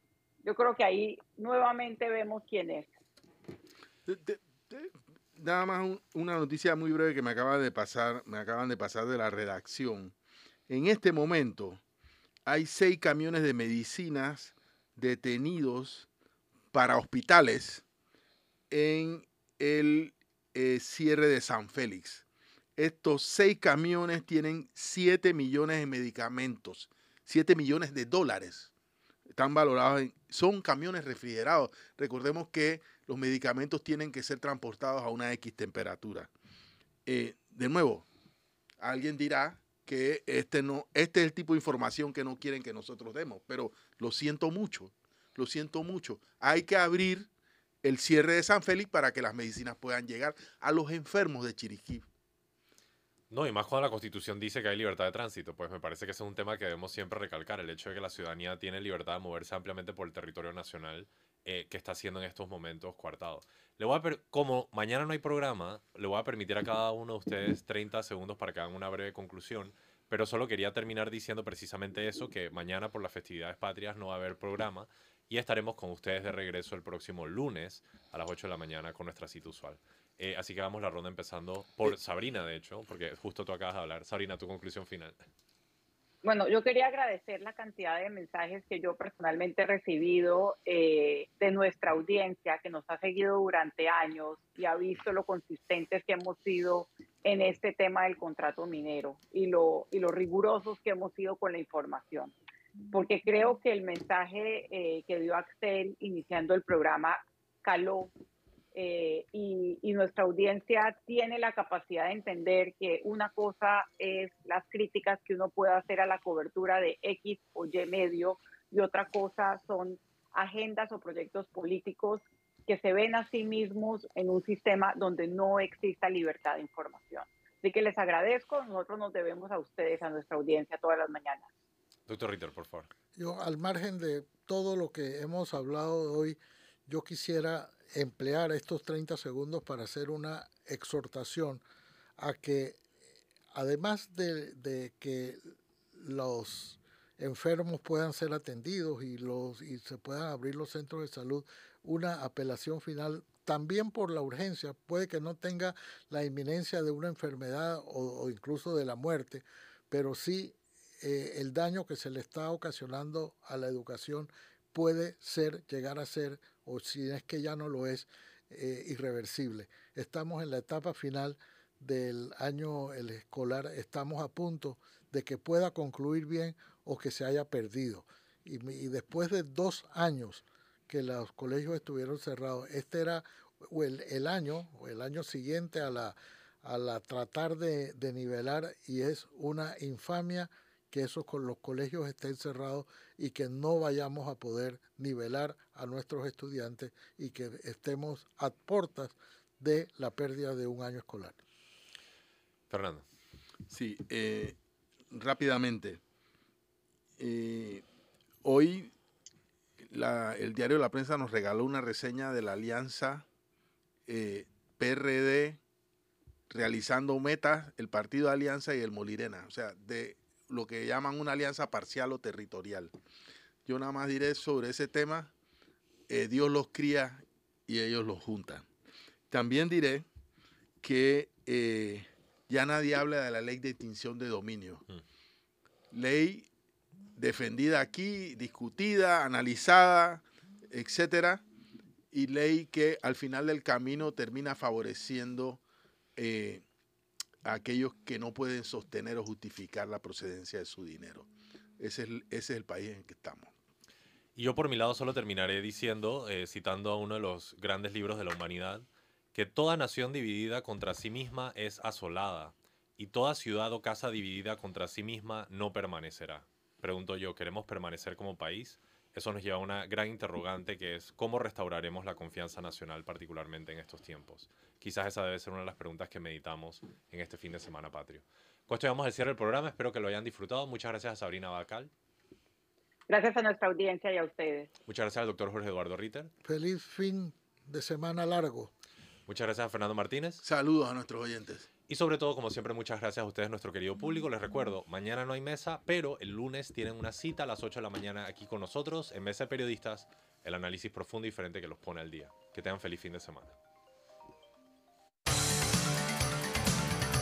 Yo creo que ahí nuevamente vemos quién es. De, de, nada más un, una noticia muy breve que me acaba de pasar, me acaban de pasar de la redacción. En este momento hay seis camiones de medicinas detenidos para hospitales en el eh, cierre de San Félix. Estos seis camiones tienen 7 millones de medicamentos, 7 millones de dólares. Están valorados en, son camiones refrigerados. Recordemos que los medicamentos tienen que ser transportados a una X temperatura. Eh, de nuevo, alguien dirá que este, no, este es el tipo de información que no quieren que nosotros demos, pero lo siento mucho, lo siento mucho. Hay que abrir el cierre de San Félix para que las medicinas puedan llegar a los enfermos de Chiriquí. No, y más cuando la Constitución dice que hay libertad de tránsito, pues me parece que ese es un tema que debemos siempre recalcar, el hecho de que la ciudadanía tiene libertad de moverse ampliamente por el territorio nacional eh, que está siendo en estos momentos coartado. Le voy a como mañana no hay programa, le voy a permitir a cada uno de ustedes 30 segundos para que hagan una breve conclusión, pero solo quería terminar diciendo precisamente eso, que mañana por las festividades patrias no va a haber programa y estaremos con ustedes de regreso el próximo lunes a las 8 de la mañana con nuestra cita usual. Eh, así que vamos la ronda empezando por Sabrina, de hecho, porque justo tú acabas de hablar. Sabrina, tu conclusión final. Bueno, yo quería agradecer la cantidad de mensajes que yo personalmente he recibido eh, de nuestra audiencia que nos ha seguido durante años y ha visto lo consistentes que hemos sido en este tema del contrato minero y lo, y lo rigurosos que hemos sido con la información. Porque creo que el mensaje eh, que dio Axel iniciando el programa caló eh, y, nuestra audiencia tiene la capacidad de entender que una cosa es las críticas que uno puede hacer a la cobertura de X o Y medio y otra cosa son agendas o proyectos políticos que se ven a sí mismos en un sistema donde no exista libertad de información. Así que les agradezco, nosotros nos debemos a ustedes, a nuestra audiencia todas las mañanas. Doctor Ritter, por favor. Yo, al margen de todo lo que hemos hablado hoy, yo quisiera emplear estos 30 segundos para hacer una exhortación a que, además de, que los enfermos puedan ser atendidos y, los, y se puedan abrir los centros de salud, una apelación final también por la urgencia, puede que no tenga la inminencia de una enfermedad o, incluso de la muerte, pero sí eh, el daño que se le está ocasionando a la educación puede ser, llegar a ser o si es que ya no lo es, eh, irreversible. Estamos en la etapa final del año escolar, estamos a punto de que pueda concluir bien o que se haya perdido. Y, después de dos años que los colegios estuvieron cerrados, este era el, el año el año siguiente a la, a la tratar de, de nivelar y es una infamia que esos con los colegios estén cerrados y que no vayamos a poder nivelar a nuestros estudiantes y que estemos a puertas de la pérdida de un año escolar. Fernando. Sí, eh, rápidamente. Eh, hoy el diario de la prensa nos regaló una reseña de la alianza eh, PRD realizando metas, el partido de Alianza y el Molirena. O sea, de lo que llaman una alianza parcial o territorial. Yo nada más diré sobre ese tema, eh, Dios los cría y ellos los juntan. También diré que eh, ya nadie habla de la ley de extinción de dominio. Mm. Ley defendida aquí, discutida, analizada, etcétera, y ley que al final del camino termina favoreciendo eh, a aquellos que no pueden sostener o justificar la procedencia de su dinero. Ese es el, país en que estamos. Y yo por mi lado solo terminaré diciendo, eh, citando a uno de los grandes libros de la humanidad, que toda nación dividida contra sí misma es asolada, y toda ciudad o casa dividida contra sí misma no permanecerá. Pregunto yo, ¿queremos permanecer como país? Eso nos lleva a una gran interrogante que es cómo restauraremos la confianza nacional, particularmente en estos tiempos. Quizás esa debe ser una de las preguntas que meditamos en este fin de semana patrio. Con esto llegamos al cierre del programa, espero que lo hayan disfrutado. Muchas gracias a Sabrina Bacal. Gracias a nuestra audiencia y a ustedes. Muchas gracias al doctor Jorge Eduardo Ritter. Feliz fin de semana largo. Muchas gracias a Fernando Martínez. Saludos a nuestros oyentes. Y sobre todo, como siempre, muchas gracias a ustedes, nuestro querido público. Les recuerdo, mañana no hay mesa, pero el lunes tienen una cita a las 8 de la mañana aquí con nosotros en Mesa de Periodistas, el análisis profundo y diferente que los pone al día. Que tengan feliz fin de semana.